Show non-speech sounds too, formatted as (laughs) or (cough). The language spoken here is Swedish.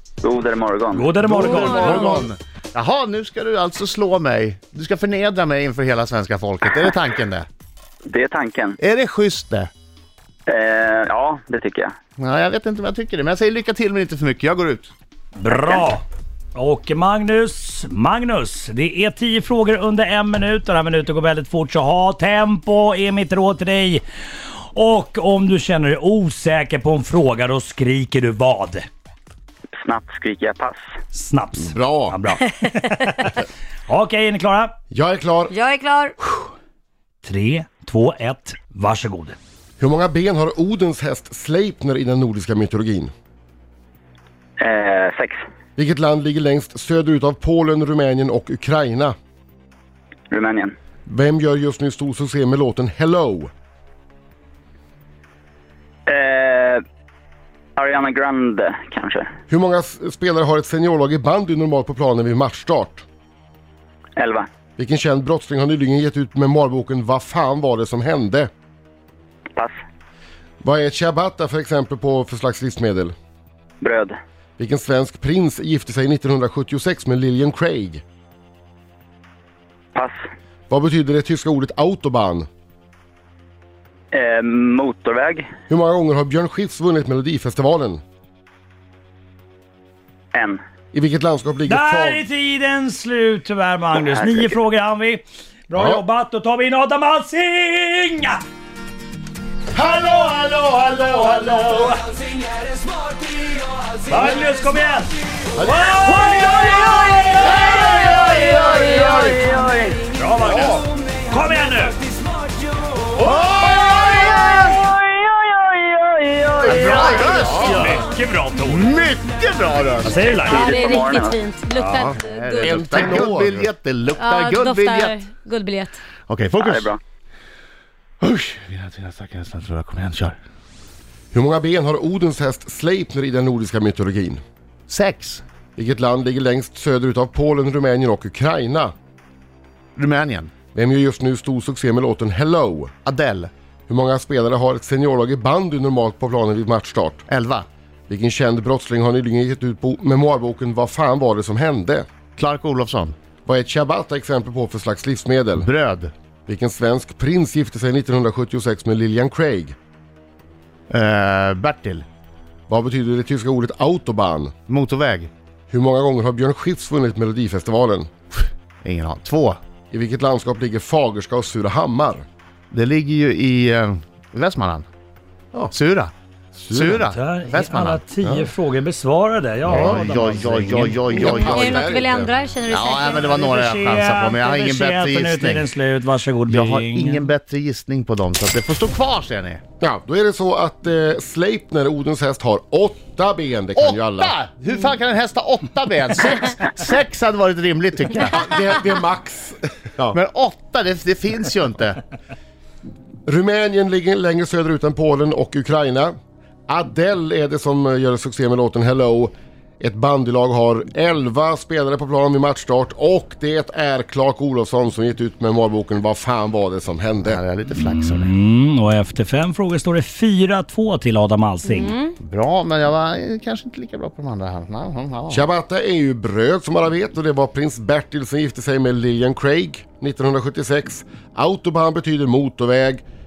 God morgon. Godare morgon. God morgon! Jaha, nu ska du alltså slå mig. Du ska förnedra mig inför hela svenska folket. Är det tanken det? Det är tanken. Är det schysst det? Eh, ja, det tycker jag. Ja, jag vet inte vad jag tycker det, men jag säger lycka till men inte för mycket. Jag går ut. Bra! Och Magnus, Magnus, det är 10 frågor under en minut. Den här minuten går väldigt fort, så ha tempo är mitt råd till dig. Och om du känner dig osäker på en fråga, då skriker du vad? Snabbt skriker jag pass. Snaps. Bra. Ja, Mm, bra. (laughs) Okej, är ni klara? Jag är klar. Jag är klar. 3, 2, 1, varsågod. Hur många ben har Odens häst Sleipner i den nordiska mytologin? Eh, sex. Vilket land ligger längst söderut av Polen, Rumänien och Ukraina? Rumänien. Vem gör just nu stor succé med låten Hello? Eh, Ariana Grande, kanske. Hur många s- spelare har ett seniorlag i bandy normalt på planen vid matchstart? Elva. Vilken känd brottsling har nyligen gett ut memoarboken Vad fan var det som hände? Pass. Vad är ciabatta för exempel på för slags livsmedel? Bröd. Vilken svensk prins gifte sig 1976 med Lillian Craig? Pass. Vad betyder det tyska ordet autobahn? Eh, motorväg. Hur många gånger har Björn Skifs vunnit Melodifestivalen? En. I vilket landskap ligger Där är Fal- tiden slut tyvärr Magnus. Åh, Nio herregud. frågor hann vi. Bra Ja. jobbat, då tar vi in Adam Alsing! Hallå, hallå, hallå, hallå! Magnus kom igen! Bra Magnus! Kom igen nu! Bra röst ju! Mycket bra ton. Mycket bra röst! Vad säger du Laila? Ja, det är på morgonen, va? riktigt fint. Luktar Det guld. luktar guldbiljett, det Ja, luktar det guldbiljett! doftar guldbiljett. Okej, Ja, det är fokus! bra. Usch! Mina, mina stackars statsråd, kom igen, kör! Hur många ben har Odens häst Sleipner i den nordiska mytologin? Sex. Vilket land ligger längst söderut av Polen, Rumänien och Ukraina? Rumänien. Vem gör just nu stor succé med låten Hello? Adele. Hur många spelare har ett seniorlag i bandy normalt på planen vid matchstart? 11. Vilken känd brottsling har nyligen gett ut bo- memoarboken Vad fan var det som hände? Clark Olofsson. Vad är ciabatta exempel på för slags livsmedel? Bröd. Vilken svensk prins gifte sig 1976 med Lillian Craig? Eh, Bertil. Vad betyder det tyska ordet autobahn? Motorväg. Hur många gånger har Björn Skifs vunnit Melodifestivalen? Ingen aning. Två. I vilket landskap ligger Fagerska och Surahammar? Det ligger ju i eh, Västmanland. Ja. Sura. Sura. Där är alla Västmanland. tio frågor besvarade. Ja, Oj, Adam oj, oj, oj, oj, oj, Är det oj. Oj. något du vill ändra? Känner du dig Ja, säker? men det var några jag chansade på, men jag har ingen bättre tiden gissning. slut. Varsågod Jag har Bing. ingen bättre gissning på dem, så att det får stå kvar ser ni. Ja, då är det så att eh, Sleipner, Odens häst, har åtta ben. Det kan ju alla. Åtta! Hur fan kan en häst ha åtta ben? Sex, sex hade varit rimligt tycker jag. Det, det är max. (laughs) Ja. Men åtta, det, det finns ju inte. Rumänien ligger längre söderut än Polen och Ukraina. Adele är det som eh, gör succé med låten Hello. Ett bandylag har 11 spelare på plan vid matchstart och det är Clark Olofsson som gett ut memoarboken Vad fan var det som Ja, hände? det är lite flax hörni. Mm, och efter fem frågor står det 4-2 till Adam Alsing. Mm. Bra, men jag var eh, kanske inte lika bra på de andra här. Nej, nej, nej. Ciabatta är ju bröd som alla vet och det var prins Bertil som gifte sig med Lillian Craig 1976. Autobahn betyder motorväg.